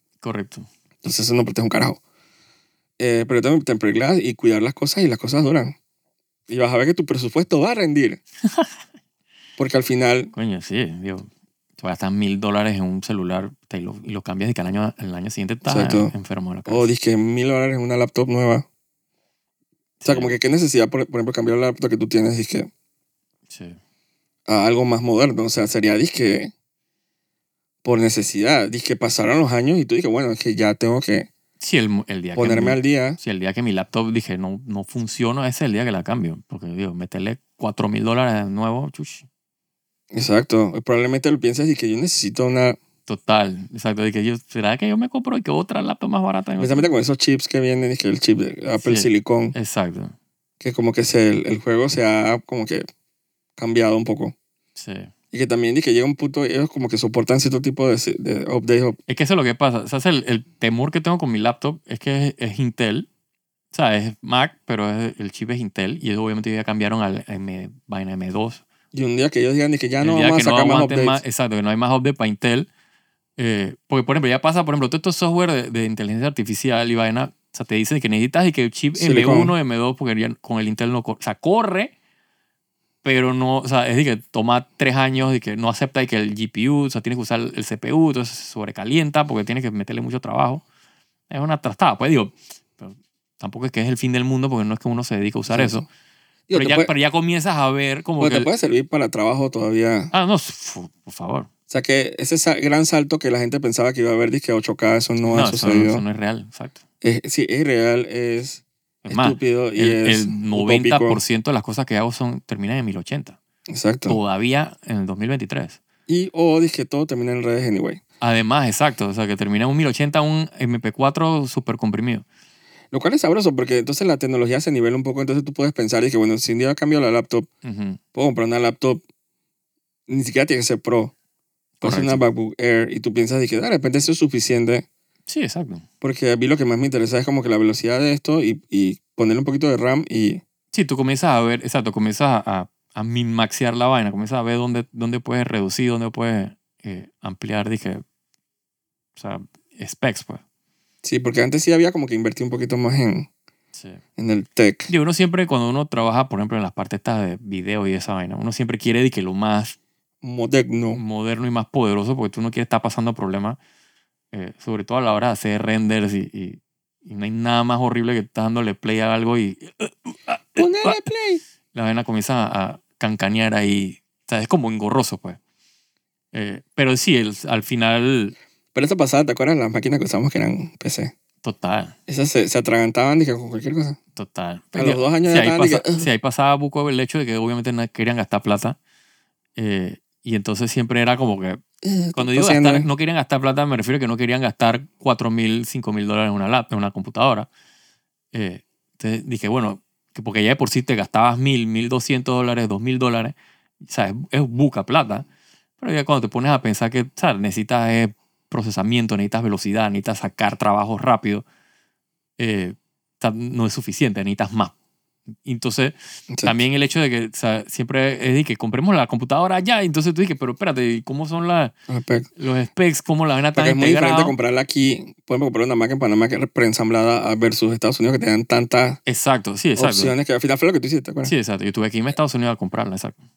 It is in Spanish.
Correcto. Entonces eso no protege un carajo. Eh, pero yo tengo mi tupperglass y cuidar las cosas y las cosas duran. Y vas a ver que tu presupuesto va a rendir. Porque al final, Coño, sí, digo, tú gastas mil dólares en un celular te lo, y lo cambias de que al año, el año siguiente estás Exacto. enfermo de la cabeza. oh, disque mil dólares en una laptop nueva. O sea, Sí, como que qué necesidad, por, por ejemplo, cambiar la laptop que tú tienes, disque, sí. a algo más moderno. O sea, sería, disque, por necesidad. Disque pasaron los años y tú dije, bueno, es que ya tengo que Sí, el, el día que ponerme mi, al día. sí, el día que mi laptop dije no, no funciona, ese es el día que la cambio. Porque digo, meterle cuatro mil dólares de nuevo, chush. Exacto. Y Probablemente lo piensas y que yo necesito una... Total, exacto. Dije, yo, ¿será que yo me compro y que otra laptop más barata? en- Precisamente con esos chips que vienen, dije, el chip de Apple Sí. Silicon, Exacto, que como que se, el, el juego se ha como que cambiado un poco. sí. Y que también dije, llega un punto, ellos como que soportan cierto tipo de, de updates. o- Es que eso es lo que pasa. O sea, es el, el temor que tengo con mi laptop es que es, es Intel. O sea, es Mac, pero es- el chip es Intel. Y eso obviamente ya cambiaron al M, vaina M2. Y un día que ellos digan, dije, ya Ah, no el día vamos a que no sacar más aguanten updates. más, exacto, que no hay más update para Intel. eh, porque, por ejemplo, ya pasa, por ejemplo, todo estos software de, de inteligencia artificial y vaina, o sea, te dicen que necesitas y que el chip Silicon. M1, M2, porque ya con el Intel no corre, o sea, corre, pero no, o sea, es decir, que toma tres años y que no acepta y que el GPU, o sea, tienes que usar el CPU, entonces se sobrecalienta porque tienes que meterle mucho trabajo. Es una trastada, pues digo, pero tampoco es que es el fin del mundo porque no es que uno se dedique a usar Exacto. eso. Digo, Pero te ya, puede- pero ya comienzas a ver como porque que... te el- puede servir para trabajo todavía. ah, no, f- por favor. O sea que ese sa- gran salto que la gente pensaba que iba a haber, dije 8K, eso no, No, ha eso, sucedido. eso no es real, exacto. Es- sí, es irreal, es Es más, estúpido y el, es el utópico. 90% de las cosas que hago son, terminan en 1080. Exacto. Todavía en el 2023. Y o dije todo termina en redes anyway. Además, exacto, o sea, que termina en un 1080, un MP4 súper comprimido. Lo cual es sabroso porque entonces la tecnología se nivela un poco, entonces tú puedes pensar, dije, bueno, si un día cambio la laptop, Ujú, puedo comprar una laptop, ni siquiera tiene que ser pro. Puedes correcto. una MacBook Air y tú piensas, dije, de repente eso es suficiente Sí, exacto. porque a mí lo que más me interesa es como que la velocidad de esto y, y ponerle un poquito de RAM y, Sí, tú comienzas a ver, exacto, comienzas a, a minmaxear la vaina, comienzas a ver dónde, dónde puedes reducir, dónde puedes eh, ampliar, dije, o sea, specs, pues. Sí, porque antes sí había como que invertir un poquito más en, Sí. en el tech. Digo, uno siempre, cuando uno trabaja, por ejemplo, en las partes estas de video y esa vaina, uno siempre quiere de que lo más Moderno. moderno y más poderoso, porque tú no quieres estar pasando problemas, eh, sobre todo a la hora de hacer renders y, y- y no hay nada más horrible que estás dándole play a algo y Eh, ah. Ponele play. la vaina comienza a, a cancanear ahí. O sea, es como engorroso, pues. Eh, pero sí, el- al final, Pero eso pasaba, ¿te acuerdas? Las máquinas que usamos que eran PC. total, Esas se, se atragantaban dije, con cualquier cosa. total. A los dos años si ya ahí, estaban, pasa- dije, "Ugh". si ahí pasaba buco el hecho de que obviamente no querían gastar plata. Eh, y entonces siempre era como que Eh, Cuando ¿qué digo está haciendo? gastar, no querían gastar plata, me refiero a que no querían gastar 4 mil, 5 mil dólares en una, lap- en una computadora. Eh, entonces dije, bueno, que porque ya de por sí te gastabas mil, mil doscientos dólares, dos mil dólares, o sea, es, es buca plata. Pero ya cuando te pones a pensar que o sea, necesitas eh, procesamiento, necesitas velocidad, necesitas sacar trabajos rápido, eh, o sea, no es suficiente, necesitas más. Entonces, Entonces, también el hecho de que o sea, siempre es de que compremos la computadora ya, entonces tú dices, pero espérate, ¿y ¿cómo son las, al respecto. los specs, cómo la vaina tan Ah, pues, Porque es muy diferente integrada. comprarla aquí. Podemos comprar una máquina en Panamá que es preensamblada a- versus Estados Unidos que te dan tantas Exacto, sí, exacto. opciones que al final fue lo que tú hiciste, ¿te acuerdas? Sí, exacto. Yo tuve que irme a Estados Unidos a comprarla, exacto.